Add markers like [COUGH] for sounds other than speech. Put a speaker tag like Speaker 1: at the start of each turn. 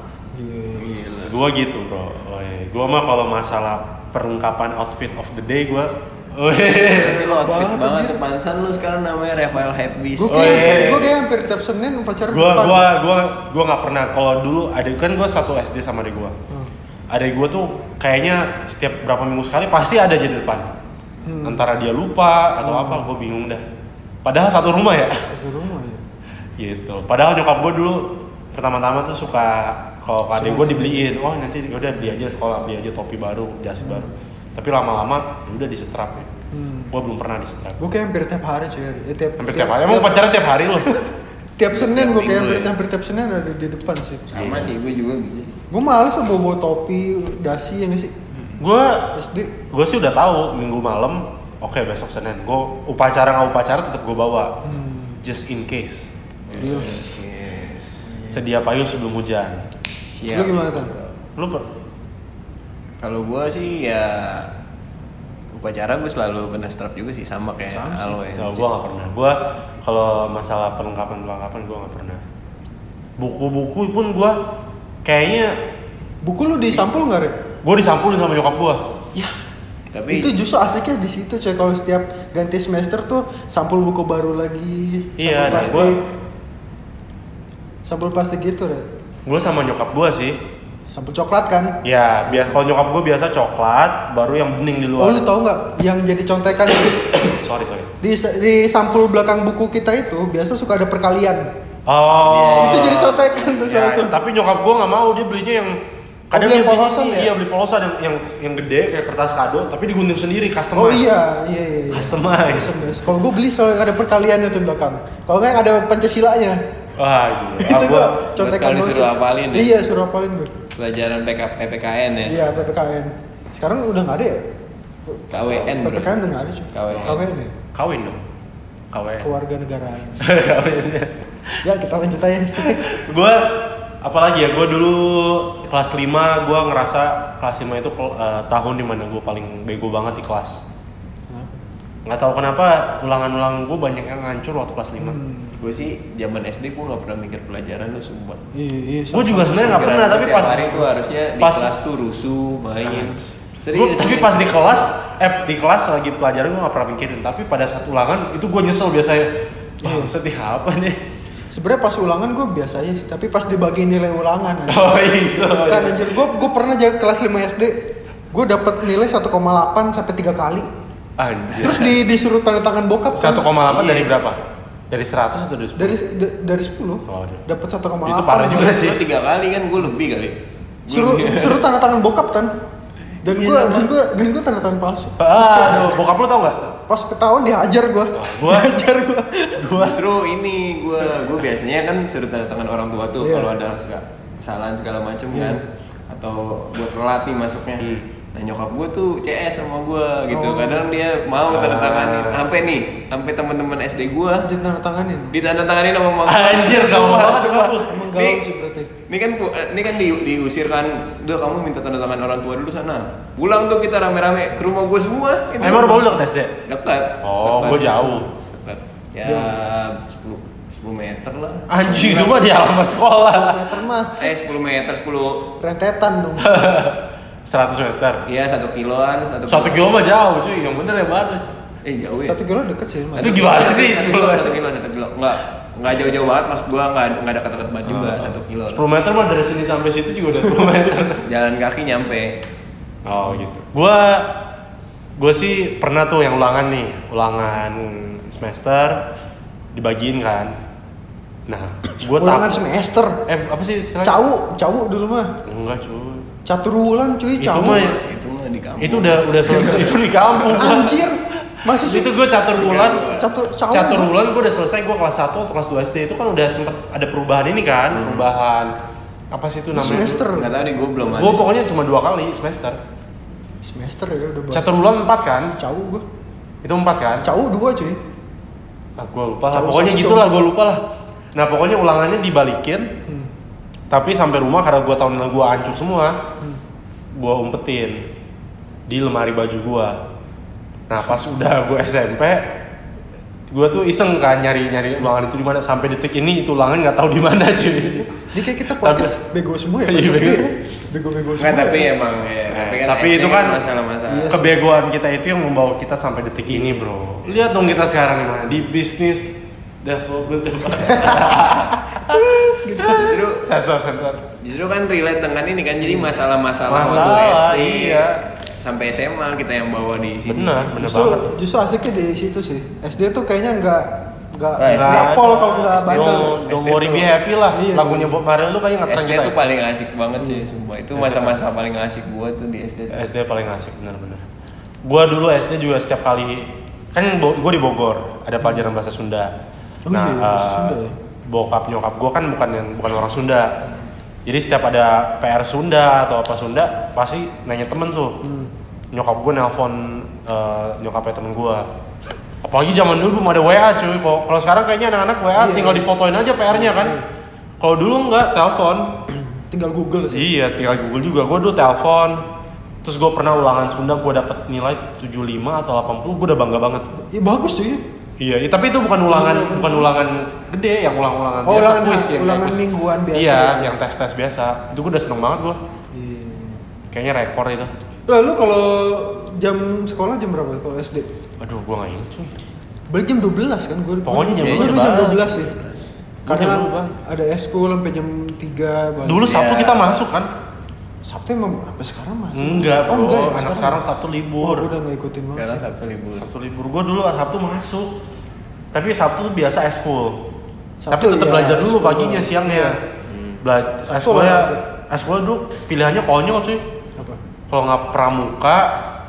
Speaker 1: Gila.
Speaker 2: Gua gitu, Bro. Woy, Gua mah kalau masalah perlengkapan outfit of the day gua
Speaker 1: [LAUGHS]
Speaker 2: Woy.
Speaker 3: Berarti lo outfit
Speaker 1: Banget,
Speaker 3: banget
Speaker 1: anjir.
Speaker 3: tuh pansan lu sekarang namanya Rafael Happy
Speaker 1: Gue
Speaker 2: Oh,
Speaker 1: kayak,
Speaker 2: iya, iya.
Speaker 1: gua kayak hampir tiap Senin upacara
Speaker 2: gua
Speaker 1: depan.
Speaker 2: gua gua gua nggak pernah kalau dulu adik kan gua satu SD sama adik gua. Adik gua tuh kayaknya setiap berapa minggu sekali pasti ada aja di depan. Antara dia lupa atau apa, gua bingung dah. Padahal satu rumah ya. [LAUGHS]
Speaker 1: Di rumah ya.
Speaker 2: gitu padahal nyokap gue dulu pertama-tama tuh suka kalau ke adik gue dibeliin oh nanti udah beli aja sekolah beli aja topi baru jas baru tapi lama-lama udah disetrap ya
Speaker 1: Hmm.
Speaker 2: gue belum pernah disetrap
Speaker 1: Gue kayak hampir tiap hari cuy. Ya, tiap,
Speaker 2: hampir tiap hari emang Iya. pacaran tiap hari loh
Speaker 1: Tiap Senin gue kayak
Speaker 3: Minggu
Speaker 1: hampir,
Speaker 3: ya.
Speaker 1: hampir tiap Senin ada di depan sih.
Speaker 3: sama sih gue juga gitu
Speaker 1: Gue males bawa bawa topi, dasi yang sih
Speaker 2: gue
Speaker 1: SD.
Speaker 2: gue sih udah tahu minggu malam oke besok senin gue upacara nggak upacara tetap gue bawa
Speaker 1: Hmm.
Speaker 2: just in case
Speaker 1: Yes.
Speaker 2: sedia payung sebelum hujan
Speaker 3: Iya.
Speaker 1: Lu gimana kan?
Speaker 2: lu per-
Speaker 3: Kalau gua sih ya upacara gue selalu kena strap juga sih sama kayak Alo ya.
Speaker 2: Nah, gue nggak pernah. Gue kalau masalah perlengkapan perlengkapan gue nggak pernah. Buku-buku pun gue kayaknya
Speaker 1: Buku lu disampul nggak Rek?
Speaker 2: gue disampulin sama nyokap gue.
Speaker 3: Tapi
Speaker 1: Itu justru asiknya di situ cuy. Kalau setiap ganti semester tuh sampul buku baru lagi. Sampul
Speaker 2: Iya, nah
Speaker 1: plastik.
Speaker 2: gue
Speaker 1: Sampul plastik gitu Rek.
Speaker 2: gue sama nyokap gue sih.
Speaker 1: Sampul coklat kan?
Speaker 2: Ya biasa kalau nyokap gue biasa coklat, baru yang bening di
Speaker 1: Oh
Speaker 2: luar.
Speaker 1: lu tau nggak yang jadi contekan
Speaker 2: sorry sorry.
Speaker 1: [COUGHS] di, di sampul belakang buku kita itu biasa suka ada perkalian.
Speaker 2: Oh.
Speaker 1: Itu jadi contekan tuh
Speaker 2: Ya,
Speaker 1: soal itu.
Speaker 2: Tapi nyokap gue nggak mau dia belinya yang kadang dia
Speaker 1: beli yang
Speaker 2: beli-
Speaker 1: polosan ya?
Speaker 2: Iya beli polosan yang, yang yang gede kayak kertas kado, tapi digunting sendiri customized.
Speaker 1: Oh iya, iya iya. iya.
Speaker 2: Customized.
Speaker 1: SMS. Kalau gue beli selalu ada perkaliannya tuh di belakang. Kalau nggak ada Pancasilanya.
Speaker 2: Wah, gila.
Speaker 1: [LAUGHS] itu
Speaker 2: Ah,
Speaker 1: gue
Speaker 2: gua-
Speaker 1: contekan
Speaker 3: kalau disuruh
Speaker 1: sih.
Speaker 3: hafalin ya?
Speaker 1: Iya suruh hafalin gue.
Speaker 2: Eh.
Speaker 3: pelajaran PK, PPKN ya.
Speaker 1: Iya PPKN. Sekarang udah nggak ada ya?
Speaker 3: KWN bro.
Speaker 1: PPKN udah nggak ada cuy.
Speaker 3: KWN.
Speaker 1: KWN
Speaker 2: Eh.
Speaker 1: ya.
Speaker 2: Kawin dong. Kawin.
Speaker 1: Keluarga negara.
Speaker 2: [LAUGHS] Kawinnya.
Speaker 1: [LAUGHS] Ya kita lanjut aja.
Speaker 2: [LAUGHS] gue apalagi ya gue dulu kelas 5 gue ngerasa kelas 5 itu kel- eh, tahun dimana gue paling bego banget di kelas nggak tahu kenapa ulangan-ulangan gue banyak yang hancur waktu kelas 5
Speaker 1: Hmm.
Speaker 3: Gue sih zaman SD gue gak pernah mikir pelajaran lu sumpah.
Speaker 1: Iya, iya.
Speaker 2: gue juga sebenarnya nggak
Speaker 3: Pikiran
Speaker 2: pernah
Speaker 3: gua
Speaker 2: tapi
Speaker 3: tiap
Speaker 2: pas
Speaker 3: hari tuh harusnya di
Speaker 2: pas- Ah.
Speaker 3: kelas tuh rusuh main.
Speaker 2: Gua- tapi pas di kelas eh di kelas lagi pelajaran gue nggak pernah mikirin tapi pada saat ulangan itu gue nyesel biasanya Wah, sedih apa nih [LAUGHS]
Speaker 1: Sebenarnya pas ulangan gue biasa aja sih, tapi pas dibagi nilai ulangan anjir.
Speaker 2: oh itu
Speaker 1: Kan anjir, gue gue pernah jaga kelas 5 SD, gue dapat nilai 1,8 sampai 3 kali.
Speaker 2: anjir
Speaker 1: Terus di, disuruh tanda tangan bokap kan.
Speaker 2: 1,8 dari berapa dari 100 atau dari 10
Speaker 1: dari d- dari 10
Speaker 2: Waduh.
Speaker 1: dapat 1,8.
Speaker 2: Itu parah juga
Speaker 3: sih.
Speaker 2: sih.
Speaker 3: tiga kali kan gue lebih kali.
Speaker 1: Suruh
Speaker 2: Iya.
Speaker 1: suruh tanda tangan bokap kan. Dan gue dan gue dan gue tanda tangan palsu.
Speaker 2: ah aduh, bokap lu tau nggak
Speaker 1: Pas ketahuan dihajar gue.
Speaker 2: gua-
Speaker 1: Dihajar gue.
Speaker 3: Justru ini gue gue biasanya kan suruh tanda tangan orang tua tuh
Speaker 1: Iya.
Speaker 3: kalau ada suka- kesalahan segala macem
Speaker 2: Iya.
Speaker 3: kan atau gue telat nih masuknya.
Speaker 2: Hmm.
Speaker 3: Nah nyokap gue tuh CS sama gue gitu.
Speaker 2: Oh.
Speaker 3: Kadang dia mau tanda
Speaker 2: Ah.
Speaker 3: tanganin sampai nih sampai teman-teman SD gue
Speaker 1: Anjir tanda tanganin.
Speaker 3: ditandatanganin sama mama
Speaker 2: Anjir, gaul banget
Speaker 3: Sumpah.
Speaker 2: lu.
Speaker 1: Emang
Speaker 3: Ini,
Speaker 1: galau sih berarti.
Speaker 3: ini kan pu- ini kan di, diusir kan. Duh, kamu minta tanda tangan orang tua dulu sana. Pulang tuh kita rame-rame ke rumah gue semua. Itu
Speaker 2: emang rumah lu deket SD
Speaker 3: Dekat.
Speaker 2: oh
Speaker 3: Dekat.
Speaker 2: gue jauh
Speaker 3: Dekat. Ya 10 10 meter lah.
Speaker 2: anjing cuma di halaman sekolah [LAUGHS]
Speaker 1: Meter mah
Speaker 3: Eh 10 meter 10
Speaker 1: rentetan dong.
Speaker 2: 100 meter
Speaker 3: Iya satu kiloan satu.
Speaker 2: satu kilo mah jauh cuy yang bener yang mana
Speaker 3: Eh jauh ya.
Speaker 1: Satu kilo deket sih. Mas.
Speaker 2: Ini gimana sih?
Speaker 3: Satu kilo satu kilo satu kilo. Enggak enggak jauh-jauh banget mas gua enggak enggak dekat-dekat banget juga
Speaker 2: Oh.
Speaker 3: satu kilo.
Speaker 2: 10 meter mah dari sini sampai situ juga udah 10 meter
Speaker 3: Jalan kaki nyampe.
Speaker 2: Oh gitu. Gua gua sih pernah tuh yang ulangan nih, ulangan semester dibagiin kan. Nah, gua
Speaker 1: Ulangan
Speaker 2: takut.
Speaker 1: semester.
Speaker 2: Eh apa sih? istilahnya?
Speaker 1: Cau, cau dulu mah.
Speaker 2: Enggak cuy.
Speaker 1: Catur wulan cuy,
Speaker 2: Itu
Speaker 1: cau.
Speaker 2: mah ya.
Speaker 3: Itu mah di kampung.
Speaker 2: itu udah udah selesai itu di kampung. gua.
Speaker 1: Anjir. Masa sih?
Speaker 2: itu gua catur bulan.
Speaker 1: Catur cau.
Speaker 2: Catur bulan gua udah selesai gua kelas 1 atau kelas 2 SD itu kan udah sempet ada perubahan ini kan, perubahan apa sih itu namanya?
Speaker 1: Hmm. Semester.
Speaker 3: Enggak tahu di gua belum ada.
Speaker 2: Gua pokoknya cuma dua kali semester.
Speaker 1: Semester ya udah bahas.
Speaker 2: Catur bulan 4 kan?
Speaker 1: Cau gua.
Speaker 2: Itu 4 kan?
Speaker 1: Cau dua cuy.
Speaker 2: Ah, gua lupa lah.
Speaker 1: Cabut
Speaker 2: Pokoknya
Speaker 1: satu,
Speaker 2: gitulah,
Speaker 1: cabut.
Speaker 2: gua lupa lah. Nah, pokoknya ulangannya dibalikin.
Speaker 1: Hmm.
Speaker 2: Tapi sampai rumah karena gua tahun lalu gua hancur semua.
Speaker 1: Hmm.
Speaker 2: Gua umpetin di lemari baju gua. Nah, pas udah gua SMP, gua tuh iseng kan nyari-nyari ulangan itu di mana sampai detik ini itu ulangan nggak tahu di mana cuy.
Speaker 1: Ini kayak kita podcast bego semua ya.
Speaker 2: Iya,
Speaker 1: podcast
Speaker 2: bego.
Speaker 1: ya. Bego-bego semua.
Speaker 3: Enggak tapi emang ya,
Speaker 2: Eh,
Speaker 3: tapi kan
Speaker 2: tapi
Speaker 3: SD
Speaker 2: itu kan-
Speaker 3: masalah-masalah.
Speaker 1: Iya. sih.
Speaker 2: Kebegoan kita itu yang membawa kita sampai detik ini, Bro. Lihat dong kita sekarang gimana di bisnis dah problem dah.
Speaker 1: [LAUGHS]
Speaker 3: Justru
Speaker 2: sensor sensor.
Speaker 3: justru kan relate dengan ini kan jadi masalah-masalah waktu
Speaker 2: Masalah,
Speaker 3: SD
Speaker 2: iya.
Speaker 3: sampai SMA kita yang bawa di sini.
Speaker 2: Benar, benar
Speaker 1: Justru,
Speaker 2: banget.
Speaker 1: justru asiknya di situ sih. SD tuh kayaknya enggak enggak
Speaker 3: Nah, SD.
Speaker 1: enggak pol kalau enggak
Speaker 3: SD
Speaker 1: bandel.
Speaker 2: Don't, don't
Speaker 3: SD
Speaker 2: worry
Speaker 3: tuh-
Speaker 2: be happy lah.
Speaker 1: Iya.
Speaker 2: Lagunya Bob Marley lu kayaknya ngetren
Speaker 3: SD
Speaker 2: kita.
Speaker 3: tuh
Speaker 2: SD.
Speaker 3: paling asik banget sih sumpah. Itu masa-masa paling asik gua tuh di SD. tuh.
Speaker 2: SD paling asik benar-benar. Gua dulu SD juga setiap kali kan bo- gua di Bogor, ada pelajaran bahasa Sunda.
Speaker 1: Oh iya, bahasa
Speaker 2: eh,
Speaker 1: Sunda ya?
Speaker 2: Bokap nyokap gua kan bukan yang bukan orang Sunda. Jadi setiap ada PR Sunda atau apa Sunda pasti nanya temen tuh.
Speaker 1: Hmm.
Speaker 2: Nyokap gua nelpon eh, nyokapnya temen gua. Apalagi zaman dulu belum ada WA cuy. Kalau kalau sekarang kayaknya anak-anak WA
Speaker 1: Iya,
Speaker 2: tinggal
Speaker 1: iya.
Speaker 2: difotoin aja PR-nya kan. Kalau dulu enggak telepon.
Speaker 3: ya.
Speaker 1: Tinggal Google sih.
Speaker 2: Iya, tinggal Google juga. Gue dulu telepon, terus gue pernah ulangan Sunda gue dapet nilai 75 atau 80, gue udah bangga banget.
Speaker 1: Ya bagus cuy.
Speaker 2: Iya, i- tapi itu bukan ulangan, bukan ulangan gede, yang ulang-ulangan
Speaker 1: Oh,
Speaker 2: biasa kuis
Speaker 1: ulangan ha-
Speaker 3: ya,
Speaker 2: yang kayak
Speaker 1: ulangan
Speaker 2: kuis.
Speaker 1: mingguan biasa
Speaker 2: Iya,
Speaker 1: ya. Iya.
Speaker 2: yang tes-tes biasa. Itu gue udah seneng banget gue. Kayaknya rekor itu.
Speaker 1: Lah lu kalau jam sekolah jam berapa kalau SD?
Speaker 2: Aduh, gue gak inget cuy.
Speaker 1: Balik jam 12 kan gua.
Speaker 2: Pokoknya jam
Speaker 1: gua
Speaker 2: 12.
Speaker 1: dulu jam 12 sih.
Speaker 2: Gua jam
Speaker 1: Kadang
Speaker 2: 12.
Speaker 1: ada eskul sampai jam 3 balik.
Speaker 2: Dulu Sabtu
Speaker 3: Iya.
Speaker 2: kita masuk kan?
Speaker 1: Sabtu emang apa sekarang mas?
Speaker 2: Enggak,
Speaker 1: Oh,
Speaker 2: bro.
Speaker 1: enggak ya?
Speaker 2: Anak sekarang Sabtu
Speaker 1: Wah, gua
Speaker 2: libur.
Speaker 1: udah nggak ikutin banget
Speaker 3: Sekarang
Speaker 1: sih.
Speaker 3: Sabtu libur.
Speaker 2: Sabtu libur gue dulu Sabtu masuk. Tapi Sabtu tuh biasa eskul. Tapi
Speaker 1: Sabtu,
Speaker 2: tetap
Speaker 1: iya,
Speaker 2: belajar dulu
Speaker 1: eskul.
Speaker 2: paginya siangnya. Hmm. Belajar
Speaker 1: Sabtu
Speaker 2: eskulnya
Speaker 1: olahraga.
Speaker 2: eskul ya. dulu pilihannya konyol cuy.
Speaker 1: Apa?
Speaker 2: Kalau nggak pramuka,